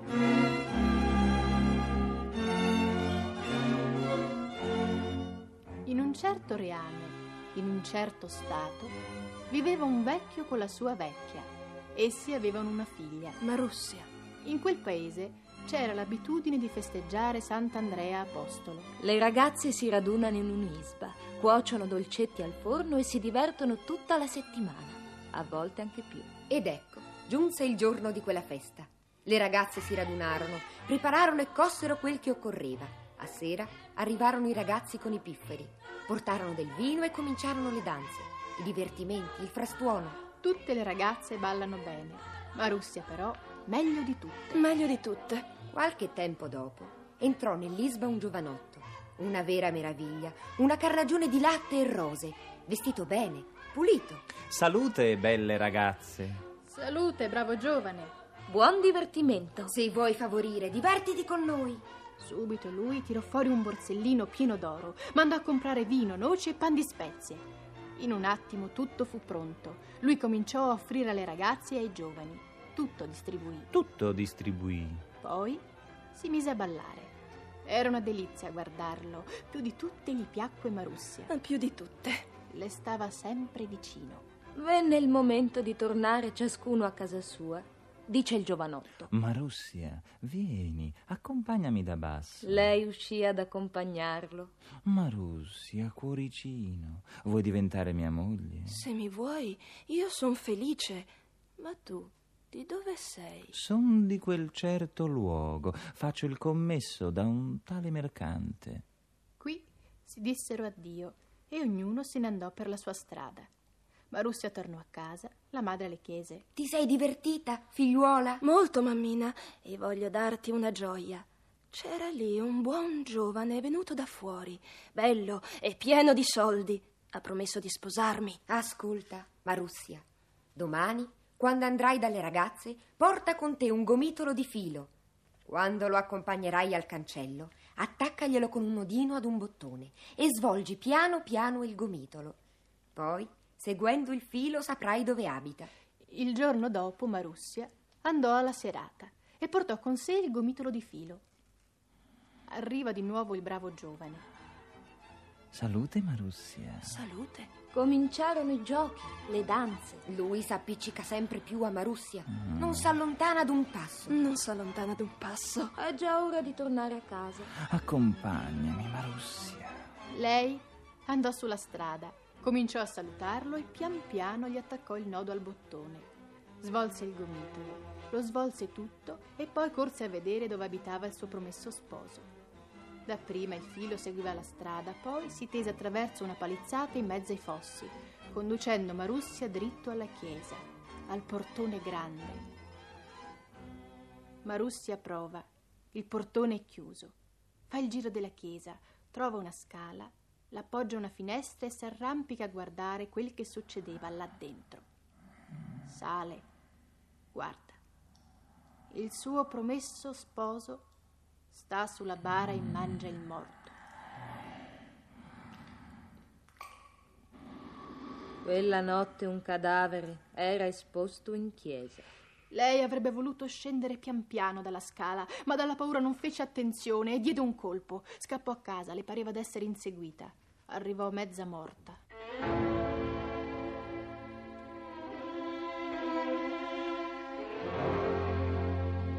Certo reame, in un certo stato, viveva un vecchio con la sua vecchia. Essi avevano una figlia. Marussia. In quel paese c'era l'abitudine di festeggiare Sant'Andrea Apostolo. Le ragazze si radunano in un'isba, cuociono dolcetti al forno e si divertono tutta la settimana, a volte anche più. Ed ecco, giunse il giorno di quella festa. Le ragazze si radunarono, prepararono e cossero quel che occorreva. A sera arrivarono i ragazzi con i pifferi, portarono del vino e cominciarono le danze, i divertimenti, il frastuono. Tutte le ragazze ballano bene. Marussia però meglio di tutte. Meglio di tutte. Qualche tempo dopo entrò nell'isba un giovanotto, una vera meraviglia, una carnagione di latte e rose, vestito bene, pulito. Salute, belle ragazze. Salute, bravo giovane. Buon divertimento. Se vuoi favorire, divertiti con noi. Subito lui tirò fuori un borsellino pieno d'oro, mandò a comprare vino, noci e pan di spezie. In un attimo tutto fu pronto. Lui cominciò a offrire alle ragazze e ai giovani. Tutto distribuì. Tutto distribuì. Poi si mise a ballare. Era una delizia guardarlo. Più di tutte gli piacque Marussia. Più di tutte. Le stava sempre vicino. Venne il momento di tornare ciascuno a casa sua, dice il giovanotto. Marussia, vieni, accompagnami da basso. Lei uscì ad accompagnarlo. Marussia, cuoricino, vuoi diventare mia moglie? Se mi vuoi, io son felice. Ma tu, di dove sei? Son di quel certo luogo, faccio il commesso da un tale mercante. Qui si dissero addio e ognuno se ne andò per la sua strada. Marussia tornò a casa, la madre le chiese: Ti sei divertita, figliuola? Molto, mammina, e voglio darti una gioia. C'era lì un buon giovane venuto da fuori, bello e pieno di soldi. Ha promesso di sposarmi. Ascolta, Marussia, domani, quando andrai dalle ragazze, porta con te un gomitolo di filo. Quando lo accompagnerai al cancello, attaccaglielo con un nodino ad un bottone e svolgi piano piano il gomitolo. Poi, seguendo il filo, saprai dove abita. Il giorno dopo Marussia andò alla serata e portò con sé il gomitolo di filo. Arriva di nuovo il bravo giovane. Salute, Marussia. Salute. Cominciarono i giochi, le danze. Lui s'appiccica sempre più a Marussia, non s'allontana d'un passo. Non si allontana d'un passo. È già ora di tornare a casa. Accompagnami, Marussia. Lei andò sulla strada, cominciò a salutarlo e pian piano gli attaccò il nodo al bottone. Svolse il gomitolo, lo svolse tutto e poi corse a vedere dove abitava il suo promesso sposo. Dapprima il filo seguiva la strada, poi si tese attraverso una palizzata in mezzo ai fossi, conducendo Marussia dritto alla chiesa, al portone grande. Marussia prova, il portone è chiuso. Fa il giro della chiesa, trova una scala, l'appoggia a una finestra e si arrampica a guardare quel che succedeva là dentro. Sale, guarda. Il suo promesso sposo sta sulla bara e mangia il morto. Quella notte un cadavere era esposto in chiesa. Lei avrebbe voluto scendere pian piano dalla scala, ma dalla paura non fece attenzione e diede un colpo. Scappò a casa, le pareva d'essere inseguita. Arrivò mezza morta.